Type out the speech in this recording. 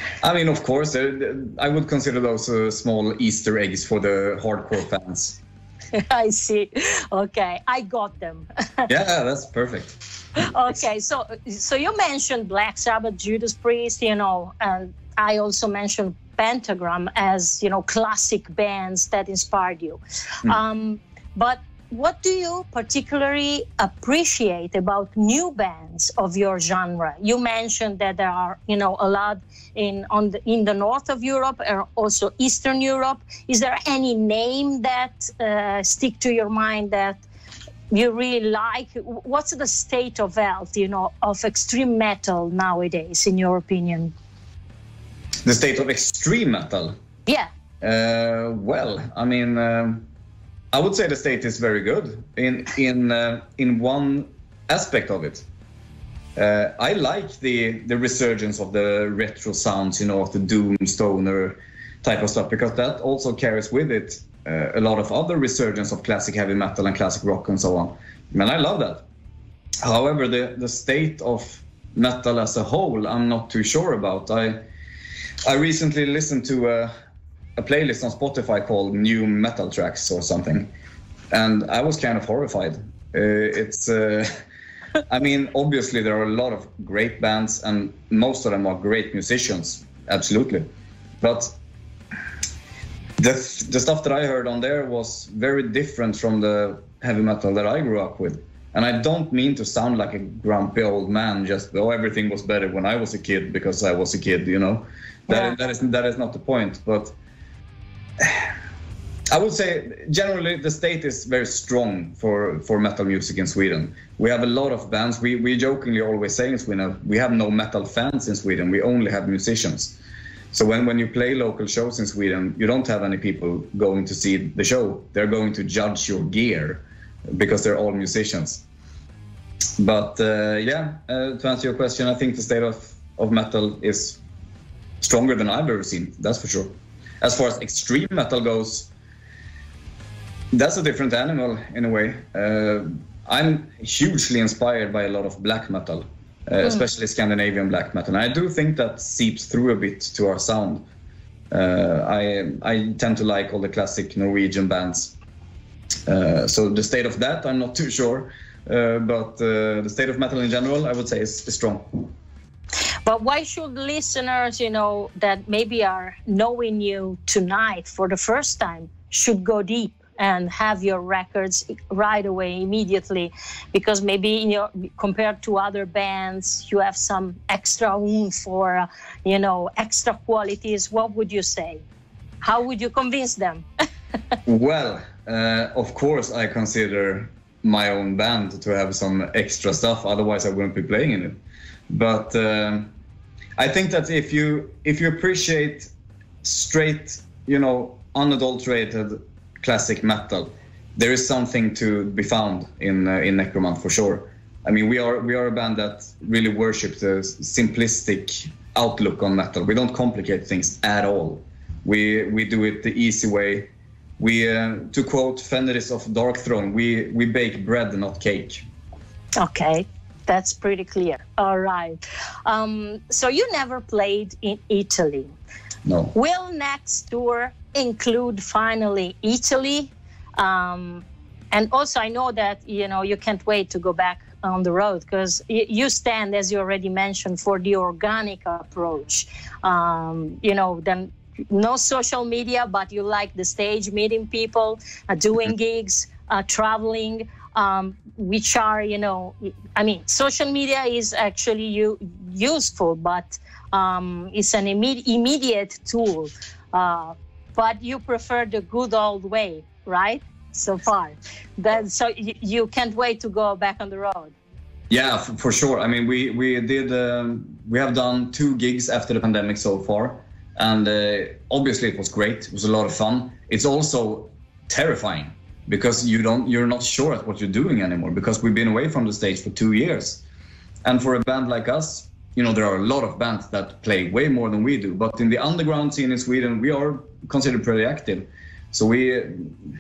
I mean, of course, uh, I would consider those uh, small Easter eggs for the hardcore fans. I see. Okay, I got them. yeah, that's perfect. okay, so so you mentioned Black Sabbath, Judas Priest, you know, and I also mentioned Pentagram as you know classic bands that inspired you. Mm. Um, but what do you particularly appreciate about new bands of your genre? You mentioned that there are you know a lot in on the, in the north of Europe and also Eastern Europe. Is there any name that uh, stick to your mind that you really like? What's the state of health, you know, of extreme metal nowadays, in your opinion? The state of extreme metal. Yeah. Uh, well, I mean, um, I would say the state is very good in in uh, in one aspect of it. Uh, I like the the resurgence of the retro sounds, you know, of the doom stoner type of stuff, because that also carries with it uh, a lot of other resurgence of classic heavy metal and classic rock and so on. Man, I love that. However, the the state of metal as a whole, I'm not too sure about. I I recently listened to a, a playlist on Spotify called New Metal Tracks or something, and I was kind of horrified. Uh, it's, uh, I mean, obviously there are a lot of great bands, and most of them are great musicians, absolutely. But the the stuff that I heard on there was very different from the heavy metal that I grew up with. And I don't mean to sound like a grumpy old man, just oh everything was better when I was a kid because I was a kid, you know. That, Yeah. that is that is not the point. But I would say generally the state is very strong for, for metal music in Sweden. We have a lot of bands. We, we jokingly always say in Sweden, we have no metal fans in Sweden. We only have musicians. So when, when you play local shows in Sweden, you don't have any people going to see the show. They're going to judge your gear because they're all musicians. But uh, yeah, uh, to answer your question, I think the state of, of metal is stronger than I've ever seen. That's for sure. As far as extreme metal goes, that's a different animal in a way. Uh, I'm hugely inspired by a lot of black metal, uh, especially Scandinavian black metal. And I do think that seeps through a bit to our sound. Uh, I I tend to like all the classic Norwegian bands. Uh, so the state of that, I'm not too sure. Uh, but uh, the state of metal in general, I would say, is, is strong. But why should listeners, you know, that maybe are knowing you tonight for the first time, should go deep and have your records right away, immediately, because maybe you know, compared to other bands, you have some extra oomph or, uh, you know, extra qualities. What would you say? How would you convince them? Well, uh, of course, I consider my own band to have some extra stuff. Otherwise, I wouldn't be playing in it. But um, I think that if you if you appreciate straight, you know, unadulterated classic metal, there is something to be found in uh, in Nekromant for sure. I mean, we are we are a band that really worships the simplistic outlook on metal. We don't complicate things at all. We we do it the easy way. We, uh, to quote Fenriz of Darkthrone, we we bake bread, not cake. Okay, that's pretty clear. All right. Um, so you never played in Italy. No. Will next tour include finally Italy? Um, and also, I know that you know you can't wait to go back on the road because you stand, as you already mentioned, for the organic approach. Um, you know, then no social media, but you like the stage, meeting people, uh, doing gigs, uh, traveling. Um, which are, you know, I mean, social media is actually u- useful, but um, it's an imme- immediate tool. Uh, but you prefer the good old way, right? So far, that so y- you can't wait to go back on the road. Yeah, f- for sure. I mean, we we did um, we have done two gigs after the pandemic so far, and uh, obviously it was great. It was a lot of fun. It's also terrifying because you don't you're not sure at what you're doing anymore because we've been away from the stage for two years, and for a band like us, you know, there are a lot of bands that play way more than we do. But in the underground scene in Sweden, we are considered pretty active. So we,